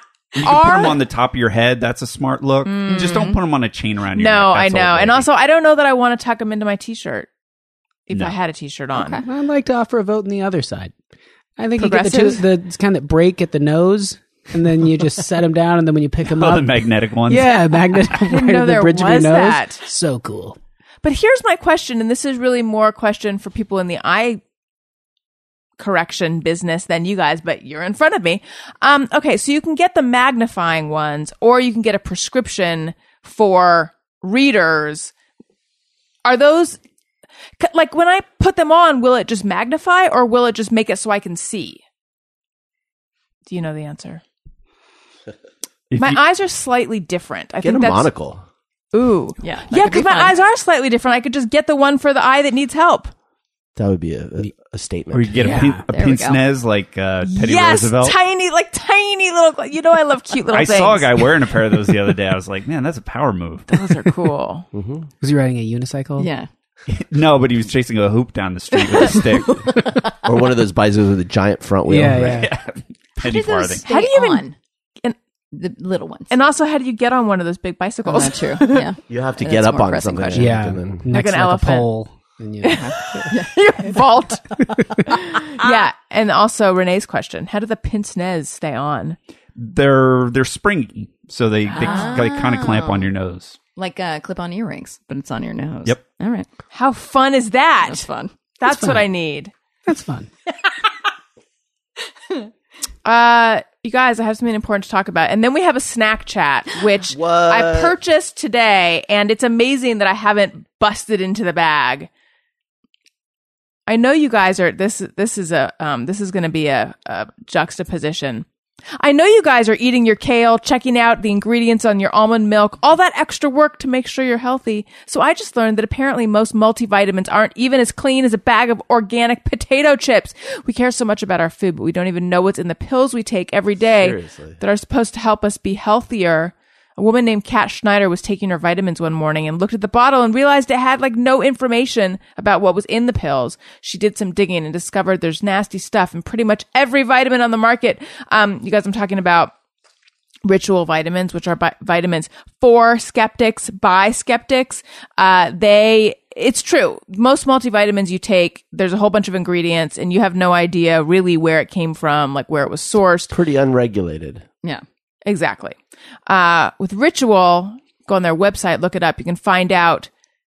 Are- Mm. them on the top of your head. That's a smart look. Just don't put them on a chain around your No, I neck. That's know. old And lady. also, I don't know that I want to tuck them into my t-shirt if No. I had a t-shirt on. I'd like to offer a vote on the other side. I think you get the two, Progressive? the kind that break at the nose, and then you just set them down, and then when you pick them oh, up, the magnetic ones. yeah, magnet right at know the there bridge of your was nose. that. So cool. But here's my question, and this is really more a question for people in the eye correction business than you guys, but you're in front of me. Um, okay, so you can get the magnifying ones, or you can get a prescription for readers. Are those c- like when I put them on, will it just magnify, or will it just make it so I can see? Do you know the answer? If My you- eyes are slightly different. I Get think a that's monocle. ooh Yeah, that yeah could be because my fun. eyes are slightly different. I could just get the one for the eye that needs help. That would be a, a, a or statement. you get Yeah. a, pin, a There we pince go. nez like uh, Teddy yes, Roosevelt. tiny like tiny little. You know I love cute little. I things. saw a guy wearing a pair of those the other day. I was like, man, that's a power move. Those are cool. Was he riding a unicycle? Yeah. no, but he was chasing a hoop down the street with a stick. or one of those bicycles with a giant front wheel. Yeah, yeah. Penny farthing. How do you even and- the little ones? and also, how do you get on one of those big bicycles? that's true. Yeah. You have to That's get a up more on pressing something. I question. think, Yeah, and then- next an like elephant. a pole. And you you vault. yeah, and also Renee's question: How do the pince nez stay on? They're they're springy, so they they, they kind of clamp on your nose. Like uh, clip-on earrings, but it's on your nose. Yep. All right. How fun is that? That's fun. That's what I need. that's fun. Uh, you guys, I have something important to talk about, and then we have a snack chat, which What? I purchased today, and it's amazing that I haven't busted into the bag. I know you guys are this. This is a um, this is going to be a, a juxtaposition. I know you guys are eating your kale, checking out the ingredients on your almond milk, all that extra work to make sure you're healthy. So I just learned that apparently most multivitamins aren't even as clean as a bag of organic potato chips. We care so much about our food, but we don't even know what's in the pills we take every day Seriously. that are supposed to help us be healthier. a woman named Kat Schneider was taking her vitamins one morning and looked at the bottle and realized it had like no information about what was in the pills. She did some digging and discovered there's nasty stuff in pretty much every vitamin on the market. Um, you guys, I'm talking about ritual vitamins, which are bi- vitamins for skeptics by skeptics. Uh, they, it's true. Most multivitamins you take, there's a whole bunch of ingredients and you have no idea really where it came from, like where it was sourced. Pretty unregulated. Yeah. Exactly. Uh, with Ritual, go on their website, look it up. You can find out